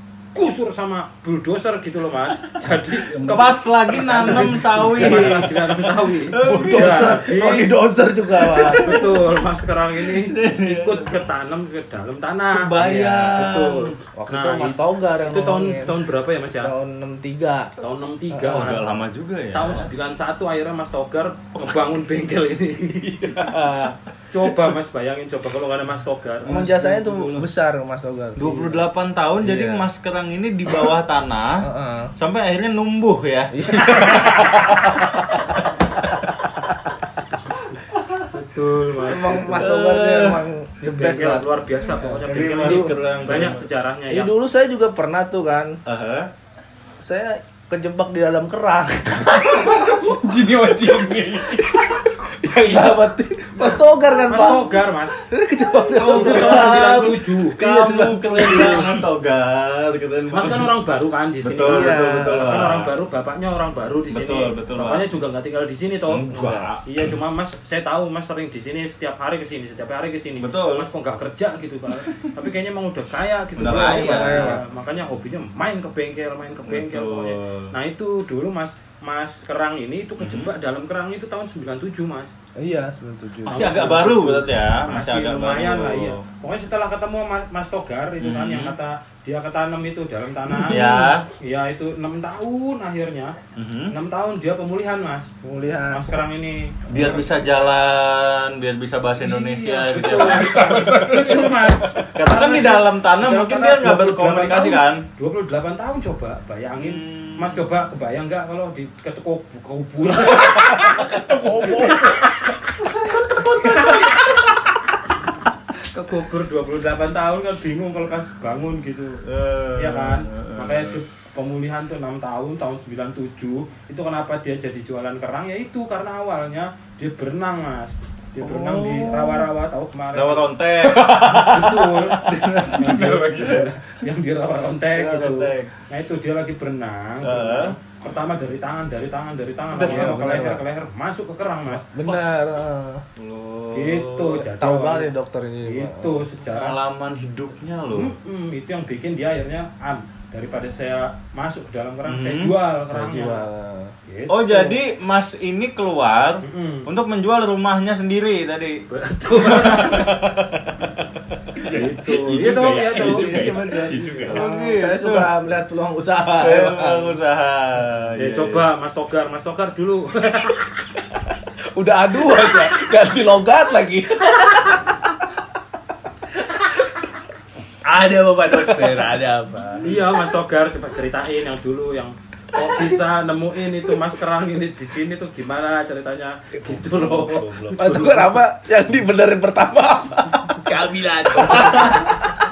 kusur sama bulldozer gitu loh mas jadi ke- Pas lagi nanam sawi. Lagi nanam sawi Dozer, Jadi, Roni Dozer juga Pak. betul mas sekarang ini ikut ketanam ke dalam tanah Kebayang. betul Waktu Nah, itu Mas Togar yang itu tahun ngomongin. tahun berapa ya mas ya tahun 63. tahun 63 Oh, mas udah lama juga ya. tahun 91 akhirnya mas Togar ngebangun bengkel ini coba mas bayangin coba kalau nggak ada mas Togar Emang jasanya tuh besar Mas Togar. 28 tahun jadi Iya. Mas Kerang ini di bawah tanah Heeh. sampai akhirnya numbuh ya. betul mas Emang Mas Togar emang the best bengkel lah. luar biasa pokoknya bengkel Mas Kerang. banyak sejarahnya Ini ya dulu saya juga pernah tuh kan. Aha. Saya kejebak di dalam kerang. Jini wajini. yang dapat Mas Togar kan mas Pak. Togar mas Ini kejebak di dalam Togar. itu kerang. tahun 97 Kamu keren banget Togar, keren Mas kan orang baru kan di sini. Betul, kan? betul, betul, Mas kan orang baru, bapaknya orang baru di sini. Betul, betul, Bapaknya Pak. juga nggak tinggal di sini toh. Enggak. Iya, cuma Mas saya tahu Mas sering di sini setiap hari ke sini, setiap hari ke sini. Betul. Mas kok nggak kerja gitu, Pak. Tapi kayaknya emang udah kaya gitu. Udah Pak. kaya. Udah kaya. Makanya hobinya main ke bengkel, main ke bengkel. Nah, itu dulu Mas Mas Kerang ini itu kejebak dalam kerang itu tahun 97, Mas. Iya, 97. Masih agak baru berarti ya, masih, agak lumayan baru. lah iya. Pokoknya setelah ketemu Mas, Mas Togar itu kan Mhm. yang kata dia ketanam itu dalam tanah. Ya. Iya itu enam tahun akhirnya. Mhm. enam tahun dia pemulihan Mas. Pemulihan. Mas sekarang ini. Biar bisa jalan, biar bisa bahasa Indonesia Iya, gitu. betul. betul Mas. Karena kan di dalam tanah Dalam mungkin tanah dia nggak 28 berkomunikasi tahun. kan. 28 tahun coba bayangin. Hmm. Mas coba kebayang nggak kalau di ketekuk kubur. Kekubur 28 tahun kan bingung kalau kas bangun gitu. Eh, Iya kan? eh, Makanya itu pemulihan tuh 6 tahun, tahun 97 Itu kenapa dia jadi jualan kerang? Ya itu karena awalnya dia berenang mas dia berenang di rawa-rawa tahu kemarin Rawa rontek. betul yang di, yang di rawa rontek Rawa gitu rontek. nah itu dia lagi berenang Heeh. berenang. pertama dari tangan dari tangan dari tangan Betul, lama-lama ke leher ke leher masuk ke kerang mas Benar. Loh. gitu jadi Tahu banget ya dokter ini. Itu sejarah Pengalaman hidupnya loh. Mm-mm, itu yang bikin dia akhirnya am daripada saya masuk ke dalam kerang saya Mhm. jual Saya kerangnya jual. Gitu. Oh jadi Mas ini keluar Mm-mm. untuk menjual rumahnya sendiri tadi. betul gitu Iya gitu juga ya, ya iya iya ya. benar Iya juga. Emang Gitu. saya suka melihat peluang usaha. Emang. usaha. ya Iya, coba Mas Togar Mas Togar dulu Udah adu aja, ganti logat lagi. Ada bapak dokter, ada apa? iya Mas Togar coba ceritain yang dulu yang kok bisa nemuin itu Mas kerang ini di sini tuh gimana ceritanya gitu loh Atau apa yang dibenerin pertama apa? Kabilator.